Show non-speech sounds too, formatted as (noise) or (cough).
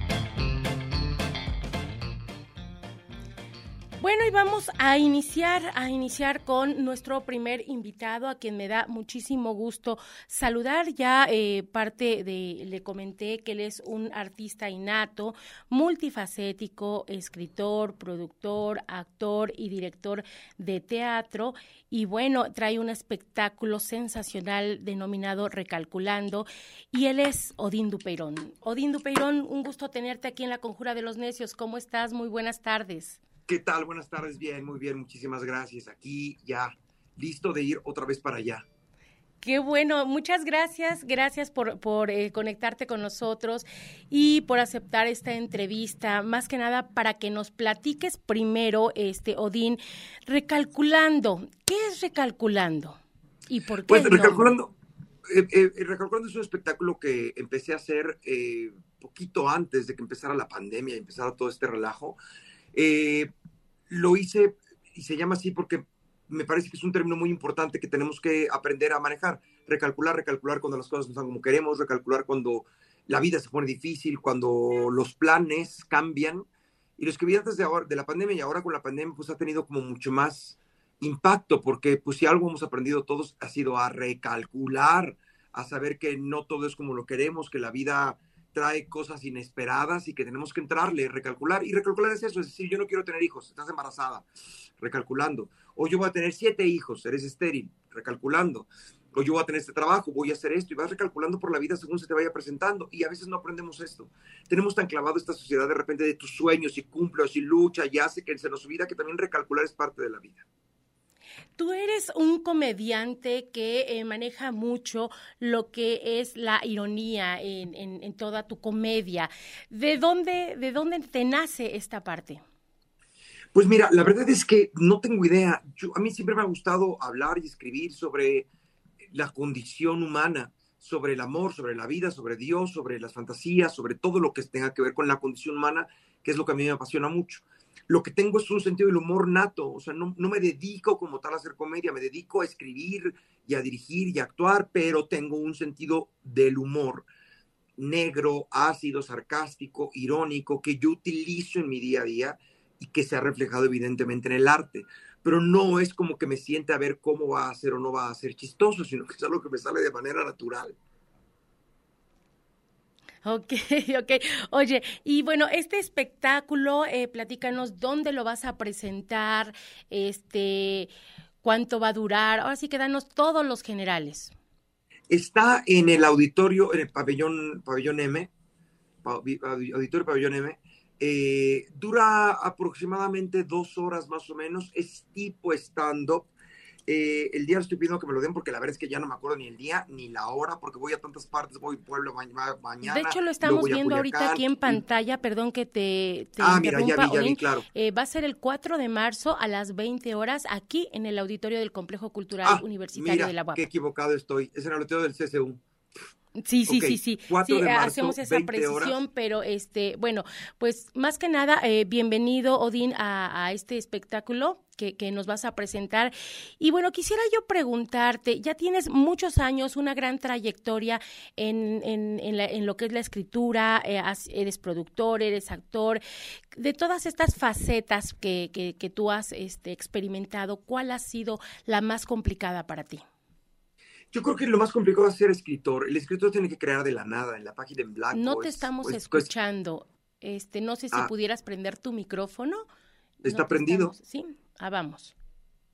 Bueno, y vamos a iniciar, a iniciar con nuestro primer invitado, a quien me da muchísimo gusto saludar. Ya eh, parte de, le comenté que él es un artista innato, multifacético, escritor, productor, actor y director de teatro. Y bueno, trae un espectáculo sensacional denominado Recalculando. Y él es Odín Dupeirón. Odín Dupeirón, un gusto tenerte aquí en la Conjura de los Necios. ¿Cómo estás? Muy buenas tardes. ¿Qué tal? Buenas tardes, bien, muy bien, muchísimas gracias. Aquí ya, listo de ir otra vez para allá. Qué bueno, muchas gracias, gracias por, por eh, conectarte con nosotros y por aceptar esta entrevista. Más que nada para que nos platiques primero, este Odín, recalculando. ¿Qué es recalculando? ¿Y por qué? Pues recalculando, eh, eh, recalculando es un espectáculo que empecé a hacer poquito antes de que empezara la pandemia y empezara todo este relajo. Eh, lo hice y se llama así porque me parece que es un término muy importante que tenemos que aprender a manejar. Recalcular, recalcular cuando las cosas no están como queremos, recalcular cuando la vida se pone difícil, cuando los planes cambian. Y los que vi antes de, ahora, de la pandemia y ahora con la pandemia, pues ha tenido como mucho más impacto, porque pues si algo hemos aprendido todos ha sido a recalcular, a saber que no todo es como lo queremos, que la vida trae cosas inesperadas y que tenemos que entrarle, recalcular. Y recalcular es eso, es decir, yo no quiero tener hijos, estás embarazada, recalculando. O yo voy a tener siete hijos, eres estéril, recalculando. O yo voy a tener este trabajo, voy a hacer esto y vas recalculando por la vida según se te vaya presentando. Y a veces no aprendemos esto. Tenemos tan clavado esta sociedad de repente de tus sueños y cumples y lucha y hace que se nos olvida que también recalcular es parte de la vida. Tú eres un comediante que eh, maneja mucho lo que es la ironía en, toda tu comedia. ¿De dónde, ¿De dónde te nace esta parte? Pues mira, la verdad es que no tengo idea. a mí siempre me ha gustado hablar y escribir sobre la condición humana, sobre el amor, sobre la vida, sobre Dios, sobre las fantasías, sobre todo lo que tenga que ver con la condición humana, que es lo que a mí me apasiona mucho lo que tengo es un sentido del humor nato, o sea, no, me dedico como tal a hacer comedia, me dedico a escribir y a dirigir y a actuar, pero tengo un sentido del humor negro, ácido, sarcástico, irónico, que yo utilizo en mi día a día y que se ha reflejado evidentemente en el arte. Pero no es como que me siente a ver cómo va a ser o no va a ser chistoso, sino que es algo que me sale de manera natural. Ok, (laughs) ok. Oye, y bueno, este espectáculo, eh, platícanos dónde lo vas a presentar, este, cuánto va a durar. Ahora sí que danos todos los generales. Está en el auditorio, en el pabellón, pabellón M, auditorio pabellón M. Eh, dura aproximadamente dos horas más o menos. Es tipo stand-up. Eh, el día estoy pidiendo que me lo den porque la verdad es que ya no me acuerdo ni el día ni la hora porque voy a tantas partes, voy pueblo mañana. De hecho, lo estamos viendo ahorita aquí en pantalla, perdón que te, Ah, mira, ya vi, ya vi, claro. Eh, va a ser el 4 de marzo a las 20 horas aquí en el auditorio del Complejo Cultural ah, Universitario de la UAP. qué equivocado estoy. Es en el auditorio del CCU. Sí, sí, sí, sí. sí hacemos esa precisión, pero este, bueno, pues más que nada, eh, bienvenido, Odín, a, este espectáculo que, que, nos vas a presentar. Y bueno, quisiera yo preguntarte, ya tienes muchos años, una gran trayectoria en, en, en, lo que es la escritura, eh, eres productor, eres actor. De todas estas facetas que, que, que tú has este, experimentado, ¿cuál ha sido la más complicada para ti? Yo creo que lo más complicado es ser escritor. El escritor tiene que crear de la nada, en la página en blanco. No te estamos escuchando. Este, no sé si ah. pudieras prender tu micrófono. ¿Está prendido? Sí, ah, vamos.